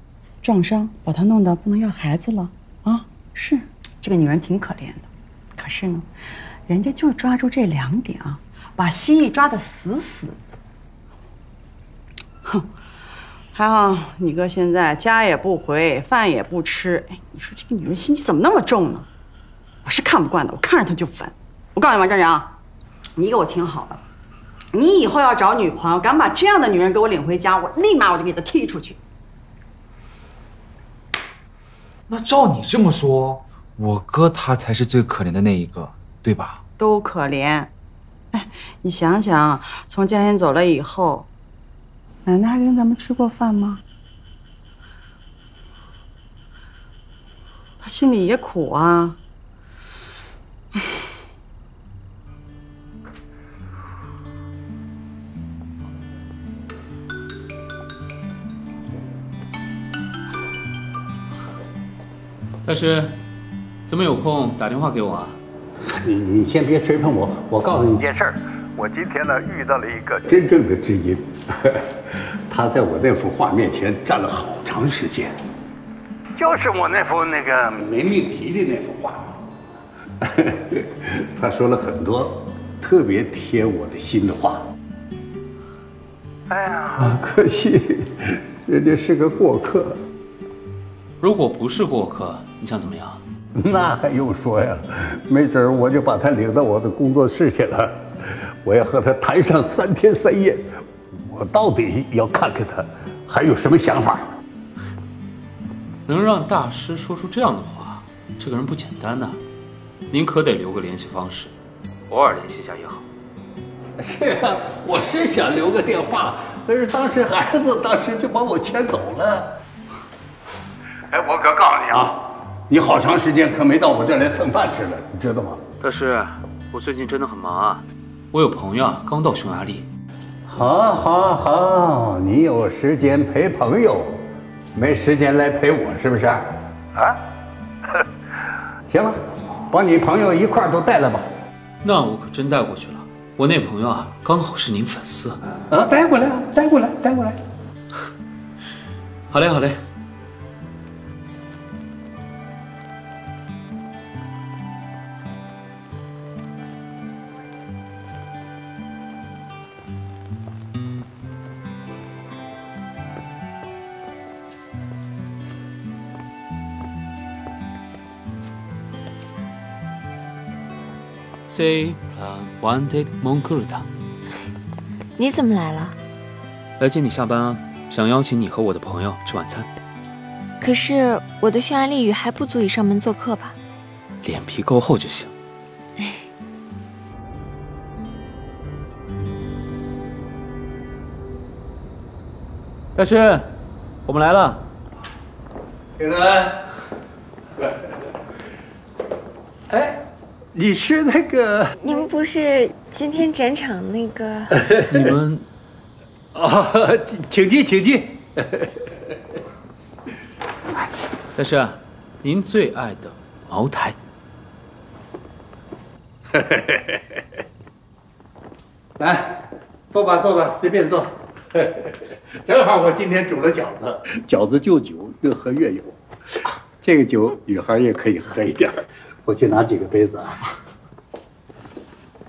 撞伤，把她弄得不能要孩子了啊！是这个女人挺可怜的，可是呢，人家就抓住这两点啊，把蜥蜴抓得死死的。哼，还好你哥现在家也不回，饭也不吃。哎，你说这个女人心机怎么那么重呢？我是看不惯的，我看着她就烦。我我告诉你王正阳，你给我听好了，你以后要找女朋友，敢把这样的女人给我领回家，我立马我就给她踢出去。那照你这么说，我哥他才是最可怜的那一个，对吧？都可怜。哎，你想想，从嘉欣走了以后，奶奶还跟咱们吃过饭吗？她心里也苦啊。大师，怎么有空打电话给我啊？你你先别吹捧我，我告诉你件事儿，我今天呢遇到了一个真正的知音，他在我那幅画面前站了好长时间，就是我那幅那个没命题的那幅画。他说了很多特别贴我的心的话。哎呀，可惜人家是个过客。如果不是过客，你想怎么样？那还用说呀？没准儿我就把他领到我的工作室去了，我要和他谈上三天三夜。我到底要看看他还有什么想法。能让大师说出这样的话，这个人不简单呐。您可得留个联系方式，偶尔联系一下也好。是啊，我是想留个电话，可是当时孩子当时就把我牵走了。哎，我可告诉你啊，你好长时间可没到我这来蹭饭吃了，你知道吗？大师，我最近真的很忙啊，我有朋友啊刚到匈牙利。好，好，好，你有时间陪朋友，没时间来陪我，是不是？啊？行了，把你朋友一块儿都带来吧。那我可真带过去了，我那朋友啊刚好是您粉丝。啊，带过来，带过来，带过来。好嘞，好嘞。Say plan wanted Monkurda，你怎么来了？来接你下班啊，想邀请你和我的朋友吃晚餐。可是我的匈牙利语还不足以上门做客吧？脸皮够厚就行。大师，我们来了。平安。你是那个？你们不是今天展场那个？你们啊，请进，请进。大师，您最爱的茅台。来，坐吧，坐吧，随便坐。正好我今天煮了饺子，饺子就酒，越喝越有。这个酒女孩也可以喝一点。我去拿几个杯子啊。